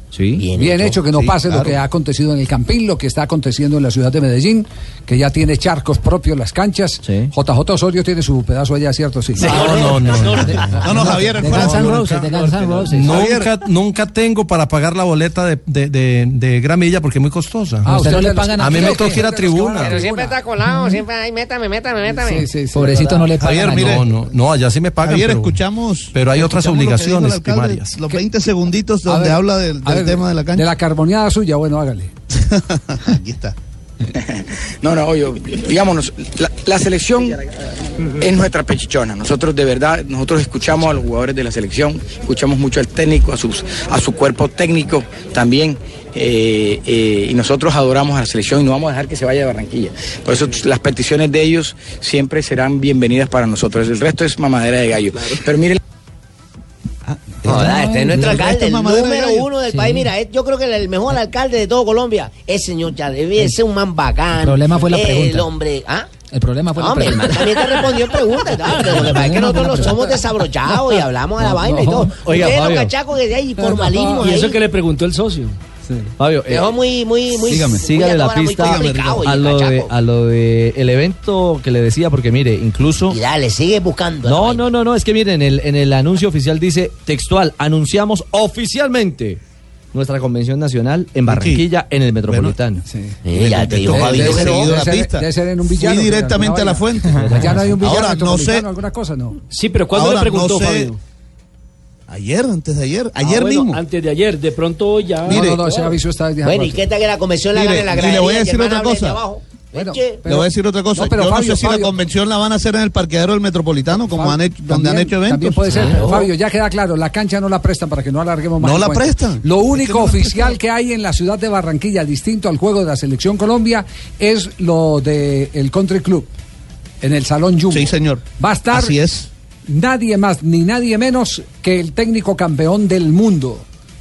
Bien, hecho. que no Sí, pase lo claro. que ha acontecido en el Campín, lo que está aconteciendo en la ciudad de Medellín, que ya tiene charcos propios las canchas. JJ Osorio tiene su pedazo allá, ¿cierto? Sí. No, no, no. No, No, no, Javier, De Guns N' Roses, de Guns N' Roses. Nunca, nunca tengo para pagar la boleta de, de, de, de gramilla porque es muy costosa. Ah, ¿usted no le pagan a a mí ti me o toca qué? ir a tribuna. Pero siempre está colado, siempre, ay, métame, métame, métame. Pobrecito no le pagan Javier, a mire, no, nadie. no, no, allá sí me pagan. Javier, pero, escuchamos. Pero hay otras escuchamos lo que dijo el obligaciones alcalde, primarias. Los 20 segunditos A donde ver, habla del, a ver, del tema de la cancha. De la carboneada suya, bueno, hágale. No, no, yo, digamos, la, la selección es nuestra pechichona. Nosotros de verdad, nosotros escuchamos a los jugadores de la selección, escuchamos mucho al técnico, a, sus, a su cuerpo técnico también, eh, eh, y nosotros adoramos a la selección y no vamos a dejar que se vaya de Barranquilla. Por eso t- las peticiones de ellos siempre serán bienvenidas para nosotros. El resto es mamadera de gallo. Pero mire, Joda, este es nuestro El resto alcalde, es el mamadera de número gallo. uno del Sí. país. Mira, es- yo creo que el mejor alcalde de todo Colombia es señor Chávez. Es un man bacán. El problema fue la Eh, El pregunta. hombre. ¿Ah? El problema fue la Hombre, el man pregunta. también te respondió preguntas. ¿no? Pero lo que pasa es que nosotros nos somos desabrochados y hablamos a la No, vaina y no. todo. Oiga, Ustedes los Fabio. cachacos que de ahí, formalismos Y eso ahí. que le preguntó el socio. Fabio, eh, Dejó muy, muy, muy. sígame, muy sígale la atómala, muy pista complicado, a oye, lo, de, cachaco. a lo de el evento que le decía, porque mire, incluso. Y dale, sigue buscando. No, no, no, no, es que miren, en el, en el anuncio oficial dice textual, anunciamos oficialmente nuestra convención nacional en Barranquilla, en el Metropolitano. Eh, ya te digo, Fabio, Debe ser- pero- debe ser- debe ser en un villano, Fui directamente alguna a la vaina. fuente. Allá no hay un villano. Ahora, no sé- metropolitano, ¿Alguna cosa? No. Sí, pero ¿cuándo Ahora, le preguntó, no sé- Fabio? Ayer, antes de ayer. Ah, Ayer bueno, mismo. Antes de ayer, de pronto ya. Mire, No, no, no, ese aviso está desde Bueno, ¿y qué tal que la convención la Mire, gana en la y le gradería? voy a y el decir man otra hable de cosa. abajo? Eche. Le voy a decir otra cosa. No, pero Yo Fabio, no sé si Fabio. la convención la van a hacer en el parqueadero del Metropolitano, como han hecho, donde han hecho eventos. También puede ser, pero, Fabio, ya queda claro, la cancha no la prestan para que no alarguemos más. No el la cuento. prestan. Lo único no la oficial que hay en la ciudad de Barranquilla, distinto al juego de la selección Colombia, es lo del el Country Club, en el Salón Jumbo. Sí, señor. Va a estar Así es. nadie más ni nadie menos que el técnico campeón del mundo.